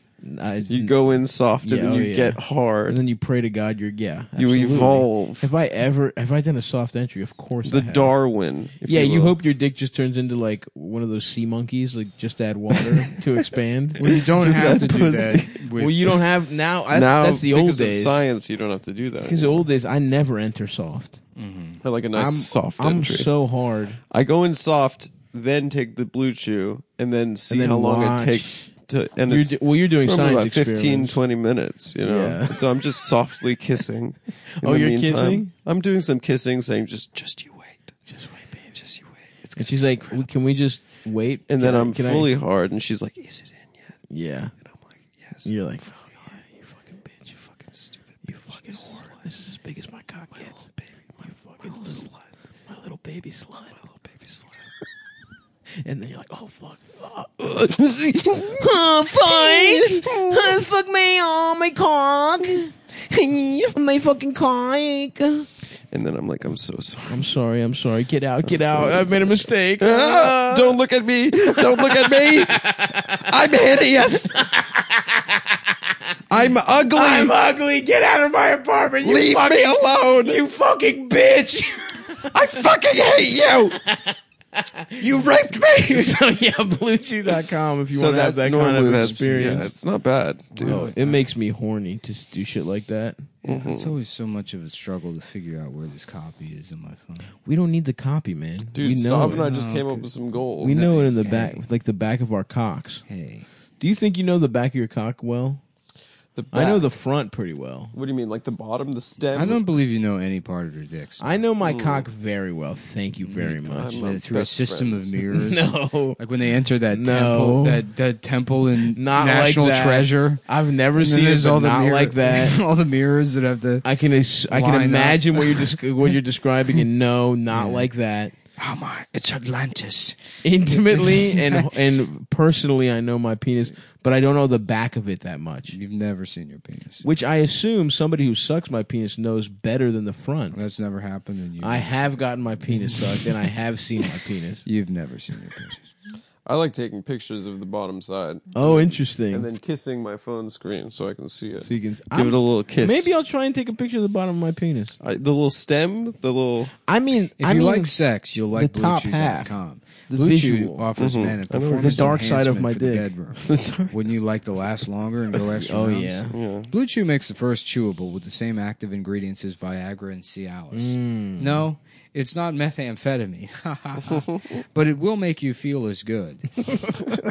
You go in soft Yeah, and then oh, you yeah. get and hard. then you pray to God. You're yeah. You absolutely. evolve. Have I ever? Have I done a soft entry? Of course. the I have. Darwin. if Yeah, you will. hope your dick just turns into like one of those sea monkeys, like just add water to expand. Well, you don't Just have add to do pussy. that. With, well, you don't have now. That's, now that's the because old of days. science. You don't have to do that. Because the anymore. old days, I never enter soft. I like a nice I'm soft I'm entry. so hard. I go in soft, then take the blue chew, and then see And then how long watch. it takes to. And You're it's do- well, you're doing probably science about 15, experiments. 20 minutes. You know, Yeah. so I'm just softly kissing. in Oh, the you're meantime. kissing? I'm doing some kissing, saying just, just you wait, just wait, babe, just you wait. It's And good. she's like, "We- "Can we just wait?" And then Can I- I'm can I- fully hard, and she's like, "Is it in yet?" yeah. And I'm like, "Yes." You're like, fully hard. You fucking bitch. You fucking stupid. You fucking whore. "This is as big as my cock gets." baby. My fucking little slut. My little baby slime. Little baby slut. And then you're like, "Oh fuck!" Uh, oh, fuck. oh, fuck me. Oh, my cock. my fucking cock. And then I'm like, I'm so sorry. I'm sorry. I'm sorry. Get out. Get out. sorry, I I'm made a mistake. Uh, Ah, don't look at me. Don't look at me. I'm hideous. I'm ugly. I'm ugly. Get out of my apartment. You Leave fucking, me alone. You fucking bitch. I fucking hate you. You raped me. so yeah, bluechew.com if you so want to have that's that normally kind of that's, experience. Oh, Yeah, it's not bad, dude. Bro, it makes me horny to s- do shit like that. Mm-hmm. It's always so much of a struggle to figure out where this copy is in my phone. We don't need the copy, man. Dude, we know it. Stav Oh, and I just came up with some gold. we know it in the Hey. back, like the back of our cocks. Hey, Do you think you know the back of your cock well? The I know back. the front pretty well. What do you mean, like the bottom, the stem? I don't believe you know any part of your dicks. I know my cock very well. Thank you Mm, very much. I'm Uh, a through a best system of friends. mirrors. No, Like when they enter that No. temple, that, that temple in not National like that. Treasure. I've never And then seen it, there's all but the not mirror- like that. all the mirrors that have the. I can as- I Line can up. imagine what you're desc- what you're describing, and no, not like that. Oh my! It's Atlantis. Intimately and and personally, I know my penis, but I don't know the back of it that much. You've never seen your penis. Which I assume somebody who sucks my penis knows better than the front. That's never happened, and you. I have gotten my penis sucked, and I have seen my penis. You've never seen your penis. I like taking pictures of the bottom side Oh, interesting. and then kissing my phone screen so I can see it. so you can give it a little kiss. Maybe I'll try and take a picture of the bottom of my penis. I, the little stem, the little. I mean, If I you mean, like sex, you'll like the top half. BlueChew.com. The Blue Chew visual. offers men a I know performance Mm-hmm. the dark side of enhancement my for the dick. bedroom. Wouldn't you like to last longer and go extra? oh rounds? yeah, Yeah. Blue Chew makes the first chewable with the same active ingredients as Viagra and Cialis. Mm. No, it's not methamphetamine, but it will make you feel as good.